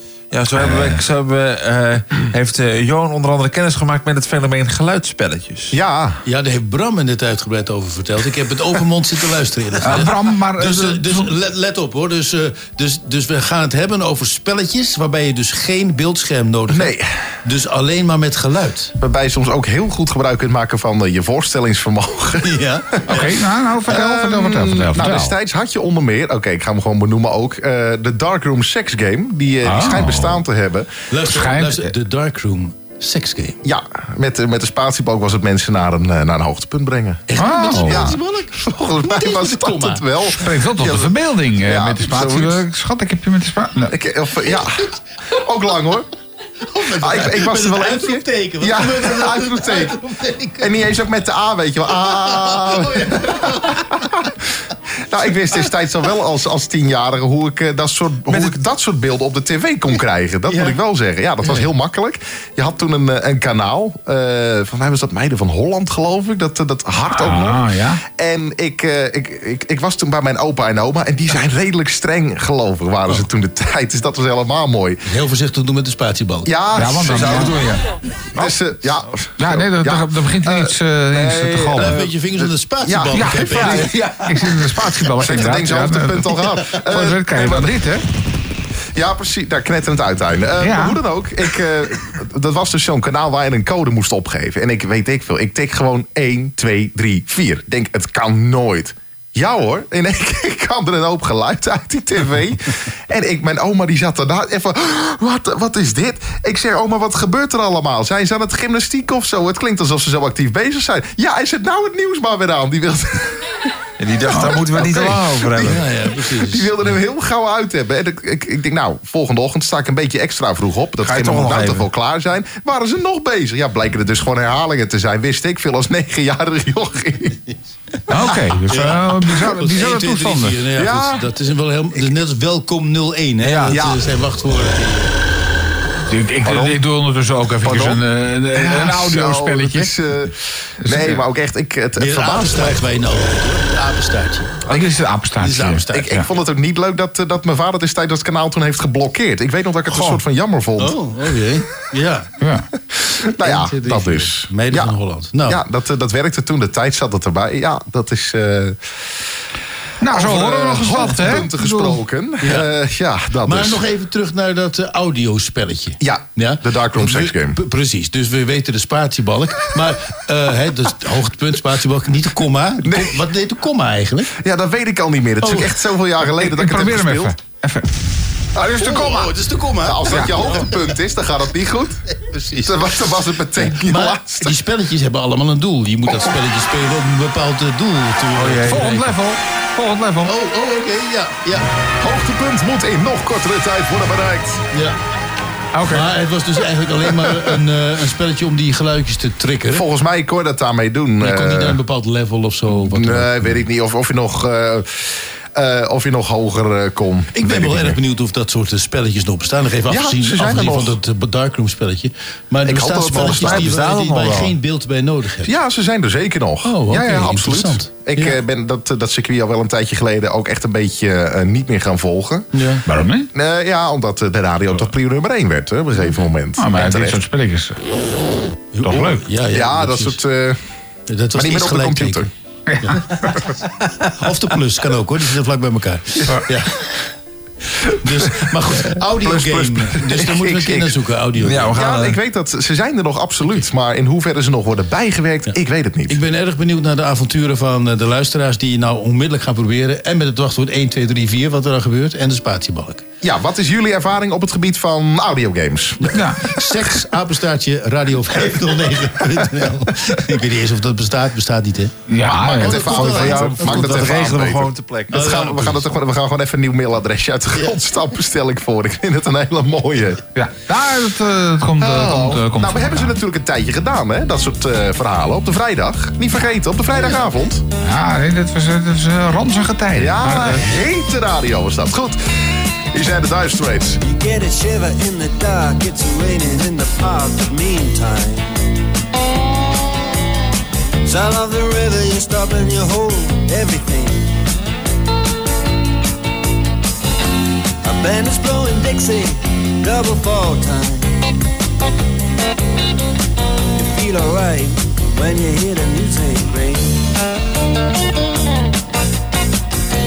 Ja, zo hebben we, zo hebben we, eh, heeft eh, Johan onder andere kennis gemaakt met het fenomeen geluidsspelletjes. Ja. Ja, daar heeft Bram in dit uitgebreid over verteld. Ik heb het open mond zitten luisteren. Ja. Bram, maar, Dus, eh, dus let, let op hoor. Dus, eh, dus, dus we gaan het hebben over spelletjes... waarbij je dus geen beeldscherm nodig Nee. hebt. Dus alleen maar met geluid. Waarbij je soms ook heel goed gebruik kunt maken van je voorstellingsvermogen. Ja. Oké, nou, nou, vertel, vertel, vertel, vertel. Vertel. Nou, destijds had je onder meer, oké, ik ga hem gewoon benoemen ook, eh, de Darkroom Sex Game. Die, eh, die Oh. schijnt bestaan te hebben. Luister, Schijnt- luister, de Darkroom Sex Game. Ja, met, de- met de spatiebalk was het mensen naar een, eh, naar een hoogtepunt brengen. Oh. Ja, volgens mij was dat komma. het wel. Spreekt wel tot Ja, de verbeelding eh, ja, met de spatie. zoiets. Schat, ik heb je met de spatie. Nou, Ik, of, ja, ook lang hoor. Ah, ik, ik was er wel eentje. Ja, een uitroepteken. En niet eens ook met de A, weet je wel. Ah. Nou, Ja, ik wist destijds al wel als, als tienjarige hoe, ik, eh, dat soort, hoe ik dat soort beelden op de tv kon krijgen. Dat moet ik wel zeggen. Ja, dat was heel makkelijk. Je had toen een, eh, een kanaal. eh van mij was dat Meiden van Holland, geloof ik. Dat, dat hart ook Ah, nog. ja. En ik, ik, ik, ik was toen bij mijn opa en oma. En die zijn redelijk streng gelovig, waren ze toen de tijd. Dus dat was helemaal mooi. Heel voorzichtig doen met de spatiebal. Ja, Ja, want dan- ja. doen, ja. Dus, eh, ja. Ja, nee, dat, Ja. dat, dat begint er iets, eh, iets te galmen. Een beetje vingers aan de spatiebal. Ja, Ik ja. Ik zit in de spatiebal. Ze heeft het ding zo op het punt al gehad. Voor Eh, de kan je nee, wel dit, hè? Ja, precies. Daar knetterend uiteinde. Eh Ja. Hoe dan ook. Ik, eh, dat was dus zo'n kanaal waar je een code moest opgeven. En ik weet ik veel. Ik tik gewoon 1, 2, 3, 4. Ik Denk, het kan nooit. Ja hoor, in één keer kwam er een hoop geluid uit die tv. en ik, mijn oma die zat daarna even... Wat, wat is dit? Ik zeg, oma, wat gebeurt er allemaal? Zijn ze aan het gymnastiek of zo? Het klinkt alsof ze zo actief bezig zijn. Ja, hij zet nou het nieuws maar weer aan. Die wilde... En die dacht, daar moeten we niet te Oké. lang over hebben. Ja, ja, precies. Die wilde hem heel gauw uit hebben. En ik, ik, ik denk, nou, volgende ochtend sta ik een beetje extra vroeg op. Dat ging toch nog nou toch wel klaar zijn. Waren ze nog bezig? Ja, bleken er dus gewoon herhalingen te zijn. Wist ik veel als negenjarige jochie. Oké, dus eh, bizarre, is bizarre 1, 2, 3, toestanden. 4. Nou ja, Ja. goed, dat is wel heel, dat is net als welkom 01. Hè? Ja. dat Ja. eh, zijn wachtwoorden. Ik, ik, ik doe ondertussen ook even een, eh, een, een Ja, audiospelletje. zo, het is, eh, nee, maar ook echt, ik, het, het een verbaast waar je nou Een apenstaartje. Oh, dit is een apenstaartje. Is een. Ik, ik vond het ook niet leuk dat, eh, dat mijn vader destijds dat kanaal toen heeft geblokkeerd. Ik weet nog dat ik het een soort van jammer vond. Oh, oké. Ja. Ja. nou ja, 1, 2, 3, dat 4. dus. Meiden ja. van Holland. Nou, Ja, dat, dat werkte toen. De tijd zat het erbij. Ja, dat is... eh Nou, zo horen we eh, nog eens wat, hè? Ik gesproken. Ja, ja dat maar nog even terug naar dat eh, audiospelletje. Ja, Ja? de Darkroom Sex Game. p- Precies, dus we weten de spatiebalk. maar eh hè, dus het hoogtepunt, spatiebalk, niet de komma. De kom- Wat deed de komma eigenlijk? Ja, dat weet ik al niet meer. Het is Oh. echt zoveel jaar geleden dat ik, Ik het heb gespeeld. even. even. Ah, dit is de komma. Oh, het is de komma. Als dat je hoogtepunt is, dan gaat het niet goed. Precies. Dan was, dan was het meteen Maar laatste. die spelletjes hebben allemaal een doel. Je moet dat spelletje spelen om een bepaald eh, doel te te Volgend level. Volgend level. Oh, oh oké, ja, ja. Hoogtepunt moet in nog kortere tijd worden bereikt. ja. Oké. Maar het was dus eigenlijk alleen maar een, eh, een spelletje om die geluidjes te triggeren. Volgens mij kon je dat daarmee doen. je kon niet Eh, naar een bepaald level of zo. Nee, weet ik niet. Of, of je nog... eh, eh, of je nog hoger eh, kon. Ik ben wel erg benieuwd of dat soort eh, spelletjes nog bestaan. Nog even Ja, afgezien, ze zijn afgezien van dat Darkroom spelletje. Maar er bestaan dat het spelletjes die, die, het wel? geen beeld bij nodig hebt. Ja, ze zijn er zeker nog. Oh, ja, ja, absoluut. interessant. Ik Ja. eh, ben dat, dat circuit al wel een tijdje geleden ook echt een beetje eh, niet meer gaan volgen. Ja. Waarom niet? Eh, ja, omdat de radio toch prio nummer 1 werd hè, op een gegeven moment. Ah, maar dit soort spelletjes. Toch leuk. Ja, ja, ja, dat precies. soort... eh, Dat was maar niet meer iets op de computer. Tekenen. Of de plus kan ook hoor, die zitten vlak bij elkaar. Ja. Dus, maar goed, audio Plus, game. plus. Dus daar moeten we een keer naar zoeken, audio Ja, we gaan, Ja, eh, ik weet dat ze zijn er nog absoluut. Maar in hoeverre ze nog worden bijgewerkt, ik weet het niet. Ik ben erg benieuwd naar de avonturen van eh, de luisteraars... die nou onmiddellijk gaan proberen. En met het wachtwoord 1, 2, 3, 4, wat er dan gebeurt. En de spatiebalk. Ja, wat is jullie ervaring op het gebied van audiogames? Ja. Seks, apenstaartje, radio509.nl. Ik weet niet eens of dat bestaat. Bestaat niet, hè? Ja, Maak ja, het dat even uit. Maak dat dat even regelen we gewoon ter plekke. Dat Oh, gaan, we, gaan het, we gaan gewoon even een nieuw mailadresje uit de grond stampen, stel ik voor. Ik vind het een hele mooie. ja. Het, eh, het komt, eh, komt, eh, komt nou, we hebben ze natuurlijk een tijdje gedaan, hè? Dat soort eh, verhalen. Op de vrijdag. Niet vergeten, op de vrijdagavond. Ja, nee, dit was, dit was eh, ranzige tijden. Ja, Maar, hete radio was dat. Goed. Hier zijn de Dire Straits. You get a shiver in the dark, it's raining in the park, but meantime. Sound of the river, you stop and you hold everything. A band is blowing Dixie, double fall time. You feel alright when you hear the music ring.